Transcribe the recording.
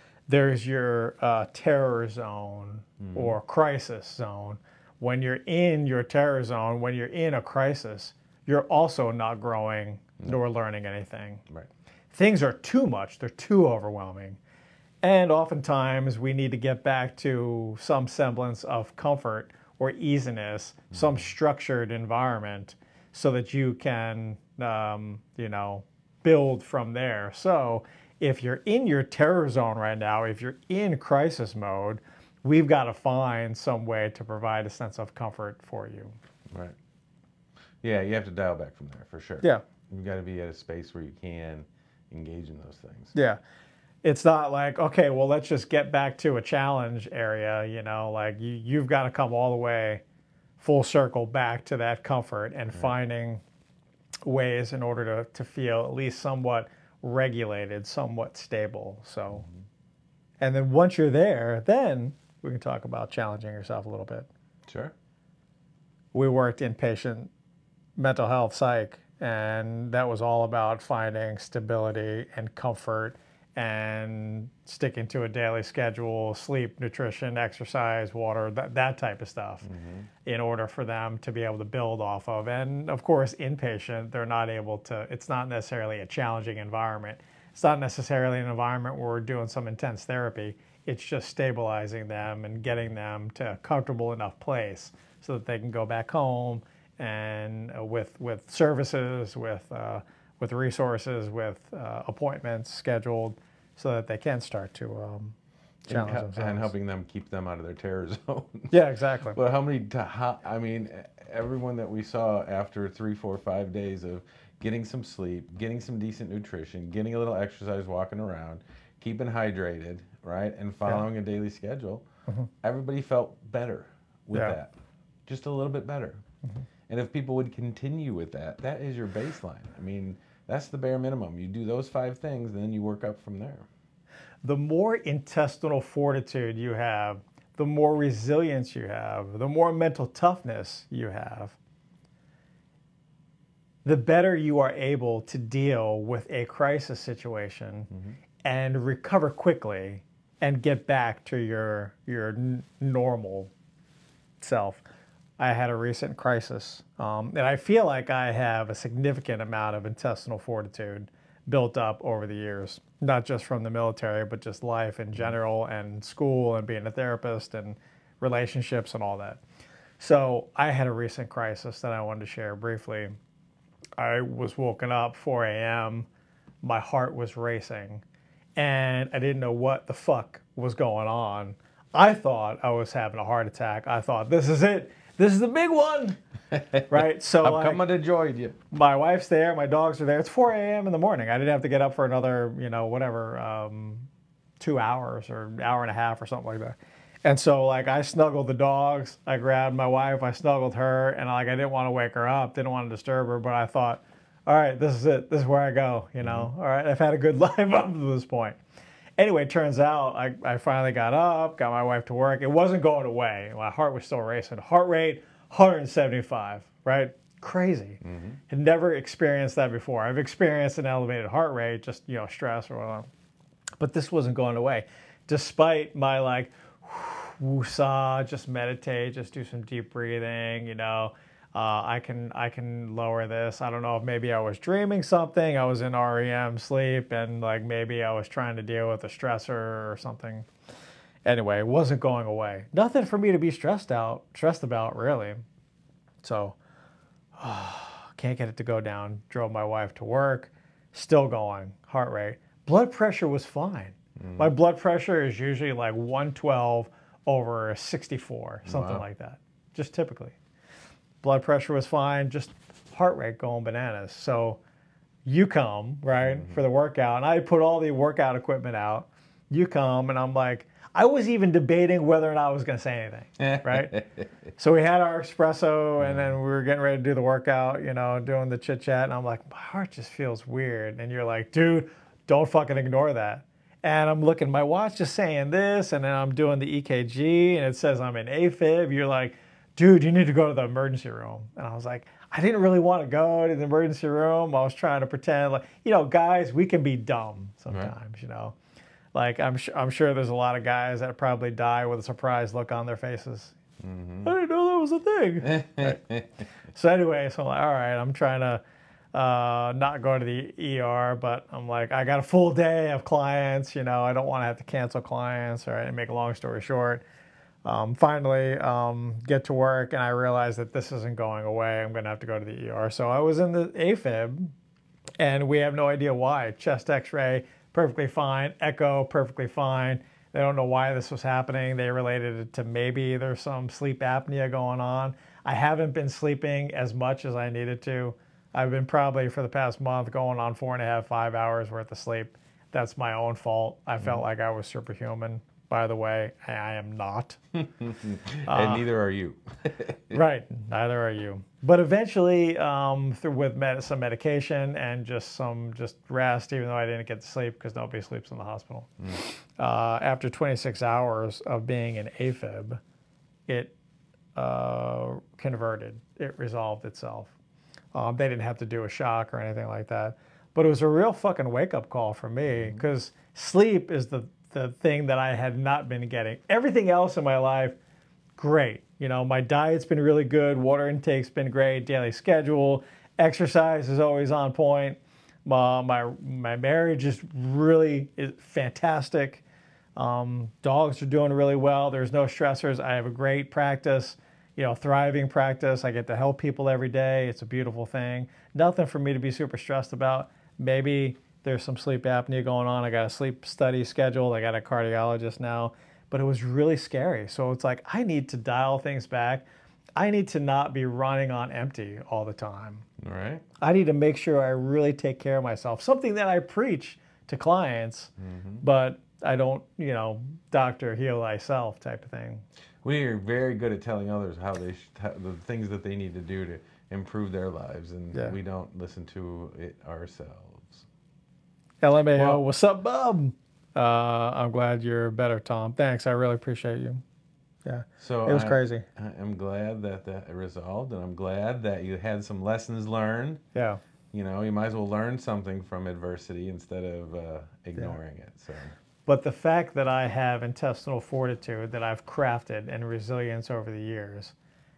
There's your uh, terror zone or crisis zone. When you're in your terror zone, when you're in a crisis, you're also not growing nor learning anything. Right. Things are too much, they're too overwhelming. And oftentimes we need to get back to some semblance of comfort or easiness, some structured environment so that you can, um, you know, build from there. So if you're in your terror zone right now, if you're in crisis mode, we've got to find some way to provide a sense of comfort for you. Right. Yeah, you have to dial back from there for sure. Yeah. You've got to be at a space where you can engage in those things. Yeah. It's not like, okay, well, let's just get back to a challenge area, you know, like you, you've got to come all the way full circle back to that comfort and finding ways in order to, to feel at least somewhat regulated, somewhat stable. So, mm-hmm. and then once you're there, then we can talk about challenging yourself a little bit. Sure. We worked inpatient mental health psych, and that was all about finding stability and comfort and sticking to a daily schedule, sleep, nutrition, exercise, water, that, that type of stuff in order for them to be able to build off of. And of course, inpatient, they're not able to, it's not necessarily a challenging environment. It's not necessarily an environment where we're doing some intense therapy. It's just stabilizing them and getting them to a comfortable enough place so that they can go back home and uh, with with services, with uh, with resources, with uh, appointments scheduled, so that they can start to um, challenge hel- themselves. and helping them keep them out of their terror zone. Yeah, exactly. Well, how many? How, I mean, everyone that we saw after three, four, five days of getting some sleep, getting some decent nutrition, getting a little exercise, walking around, keeping hydrated, right, and following a daily schedule, everybody felt better with. Yeah. That, just a little bit better. And if people would continue with that, that is your baseline. I mean, that's the bare minimum. You do those five things, and then you work up from there. the more intestinal fortitude you have, the more resilience you have, the more mental toughness you have, the better you are able to deal with a crisis situation mm-hmm. and recover quickly and get back to your your normal self. I had a recent crisis, um, and I feel like I have a significant amount of intestinal fortitude built up over the years, not just from the military, but just life in general, and school, and being a therapist, and relationships, and all that. So I had a recent crisis that I wanted to share briefly. I was woken up 4 a.m. My heart was racing, and I didn't know what the fuck was going on. I thought I was having a heart attack. I thought this is it. This is the big one, right? So I'm like, coming to join you. my wife's there, my dogs are there. It's 4 a.m. in the morning. I didn't have to get up for another, you know, whatever, um, two hours or hour and a half or something like that. And so, like, I snuggled the dogs. I grabbed my wife. I snuggled her, and like, I didn't want to wake her up. Didn't want to disturb her. But I thought, all right, this is it. This is where I go. You know, all right. I've had a good life up to this point. Anyway, it turns out I, I finally got up, got my wife to work. It wasn't going away. My heart was still racing. Heart rate 175, right? Crazy. Mm-hmm. Had never experienced that before. I've experienced an elevated heart rate, just, you know, stress or whatever. But this wasn't going away. Despite my like, woosah, just meditate, just do some deep breathing, you know. Uh, I can I can lower this. I don't know if maybe I was dreaming something. I was in REM sleep, and like maybe I was trying to deal with a stressor or something. Anyway, it wasn't going away. Nothing for me to be stressed out, stressed about really. So, can't get it to go down. Drove my wife to work, still going. Heart rate, blood pressure was fine. My blood pressure is usually like 112 over 64, something Wow. like that. Just typically blood pressure was fine, just heart rate going bananas. So you come, right, mm-hmm. for the workout, and I put all the workout equipment out. You come, and I'm like, I was even debating whether or not I was going to say anything, right? so we had our espresso, and then we were getting ready to do the workout, you know, doing the chit chat, and I'm like, my heart just feels weird. And you're like, dude, don't fucking ignore that. And I'm looking, my watch is saying this, and then I'm doing the EKG, and it says I'm in AFib. You're like, dude, you need to go to the emergency room. And I was like, I didn't really want to go to the emergency room. I was trying to pretend like, you know, guys, we can be dumb sometimes, you know. Like I'm, su- I'm sure there's a lot of guys that probably die with a surprised look on their faces. I didn't know that was a thing. So anyway, so I'm like, all right, I'm trying to uh, not go to the ER, but I'm like, I got a full day of clients. You know, I don't want to have to cancel clients. All right, and make a long story short, um, finally um, get to work, and I realize that this isn't going away. I'm going to have to go to the ER. So I was in the AFib, and we have no idea why. Chest X-ray, perfectly fine. Echo, perfectly fine. They don't know why this was happening. They related it to maybe there's some sleep apnea going on. I haven't been sleeping as much as I needed to. I've been probably for the past month going on four and a half, five hours worth of sleep. That's my own fault. I felt like I was superhuman. By the way, I am not. and neither are you. right, neither are you. But eventually, um, through with med- some medication and just some just rest, even though I didn't get to sleep because nobody sleeps in the hospital. Uh, after 26 hours of being in AFib, it uh, converted. It resolved itself. Um, they didn't have to do a shock or anything like that. But it was a real fucking wake up call for me because sleep is the, the thing that I had not been getting. Everything else in my life, great. You know, my diet's been really good, water intake's been great, daily schedule, exercise is always on point. My, my, my marriage is really is fantastic. Um, dogs are doing really well. There's no stressors. I have a great practice, you know, thriving practice. I get to help people every day. It's a beautiful thing. Nothing for me to be super stressed about. Maybe there's some sleep apnea going on. I got a sleep study scheduled. I got a cardiologist now, but it was really scary. So it's like, I need to dial things back. I need to not be running on empty all the time. All right. I need to make sure I really take care of myself. Something that I preach to clients, mm-hmm. but I don't, you know, doctor heal thyself type of thing. We are very good at telling others how they how, the things that they need to do to improve their lives, and Yeah. we don't listen to it ourselves. LMAO, Well- what's up, bub? Uh, I'm glad you're better, Tom. Thanks. I really appreciate you. Yeah, So it was I, crazy. I am glad that that resolved, and I'm glad that you had some lessons learned. Yeah. You know, you might as well learn something from adversity instead of uh, ignoring it. So, But the fact that I have intestinal fortitude that I've crafted and resilience over the years,